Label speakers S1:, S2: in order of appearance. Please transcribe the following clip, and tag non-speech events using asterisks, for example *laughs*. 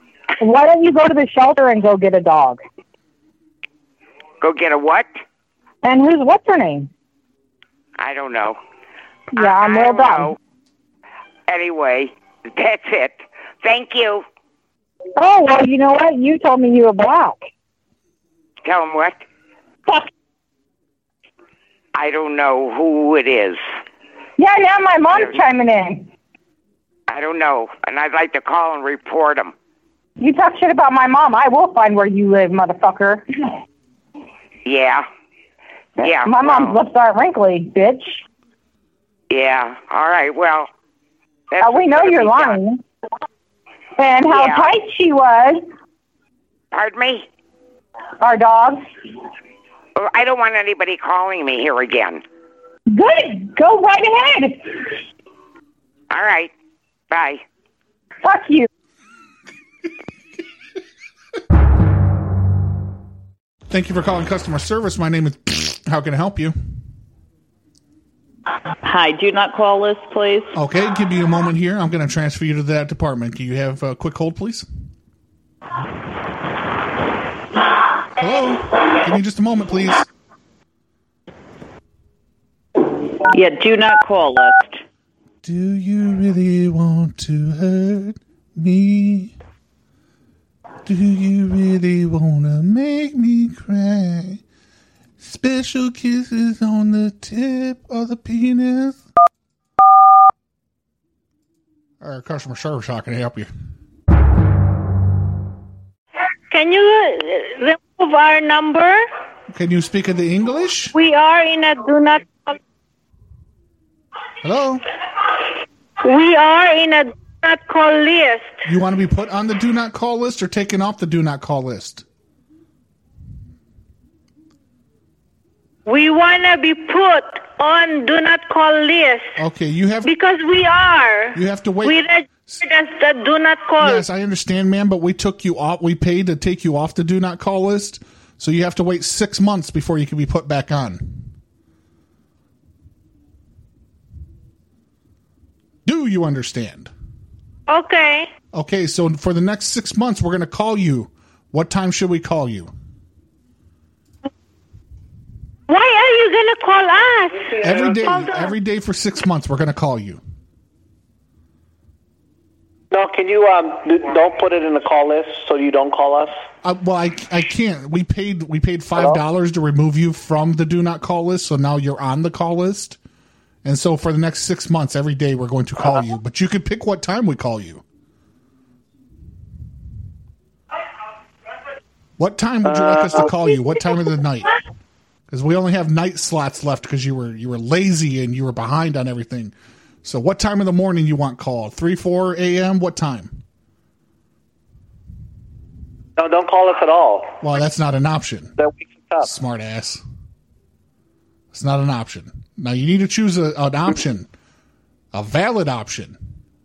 S1: Why don't you go to the shelter and go get a dog?
S2: Go get a what?
S1: And who's what's her name?
S2: I don't know.
S1: Yeah, I'm real dumb.
S2: Anyway, that's it. Thank you.
S1: Oh well, you know what? You told me you were black.
S2: Tell him what?
S1: Fuck.
S2: I don't know who it is.
S1: Yeah, now my mom's chiming in.
S2: I don't know. And I'd like to call and report him.
S1: You talk shit about my mom. I will find where you live, motherfucker.
S2: Yeah. Yeah.
S1: *laughs* My
S2: well,
S1: mom's lips aren't wrinkly, bitch.
S2: Yeah. All right. Well,
S1: Uh, we know
S2: gonna
S1: you're
S2: be done.
S1: lying. And how
S2: Yeah.
S1: tight she was,
S2: Pardon me?
S1: our dog.
S2: Oh, I don't want anybody calling me here again.
S1: Good. Go right ahead.
S2: All right. Bye.
S1: Fuck you.
S3: Thank you for calling customer service. My name is. *sniffs* How can I help you?
S4: Hi, do not call this, please.
S3: Okay, give me a moment here. I'm going to transfer you to that department. Can you have a quick hold, please? Hello? Give me just a moment, please.
S4: Yeah, do not call list.
S3: Do you really want to hurt me? Do you really want to make me cry? Special kisses on the tip of the penis. Our customer service, how can I help you?
S5: Can you uh, remove our number?
S3: Can you speak in the English?
S5: We are in a do not.
S3: Hello?
S5: We are in a do not call list.
S3: You want to be put on the do not call list or taken off the do not call list?
S5: We want to be put on do not call list
S3: Okay, you have
S5: because we are.
S3: you have to wait.
S5: We registered as the do not call.
S3: Yes, I understand, ma'am, but we took you off. We paid to take you off the do not call list, so you have to wait six months before you can be put back on. Do you understand?
S5: Okay.
S3: Okay, so for the next six months, we're going to call you. What time should we call you?
S5: Why are you gonna call us?
S3: Every day,
S5: Hold on.
S3: every day for six months, we're going to call you.
S6: No, can you um d- don't put it in the call list so you don't call us?
S3: Uh, well, I, I can't. We paid we paid five dollars to remove you from the do not call list, so now you're on the call list. And so for the next six months, every day we're going to call you, but you can pick what time we call you. What time would you like us to call you? What time of the night? Because we only have night slots left because you were you were lazy and you were behind on everything. So what time in the morning you want called? Three four a.m. What time?
S6: No, don't call us at all.
S3: Well, that's not an option.
S6: That wakes us up.
S3: Smart ass. It's not an option. Now you need to choose a, an option, a valid option.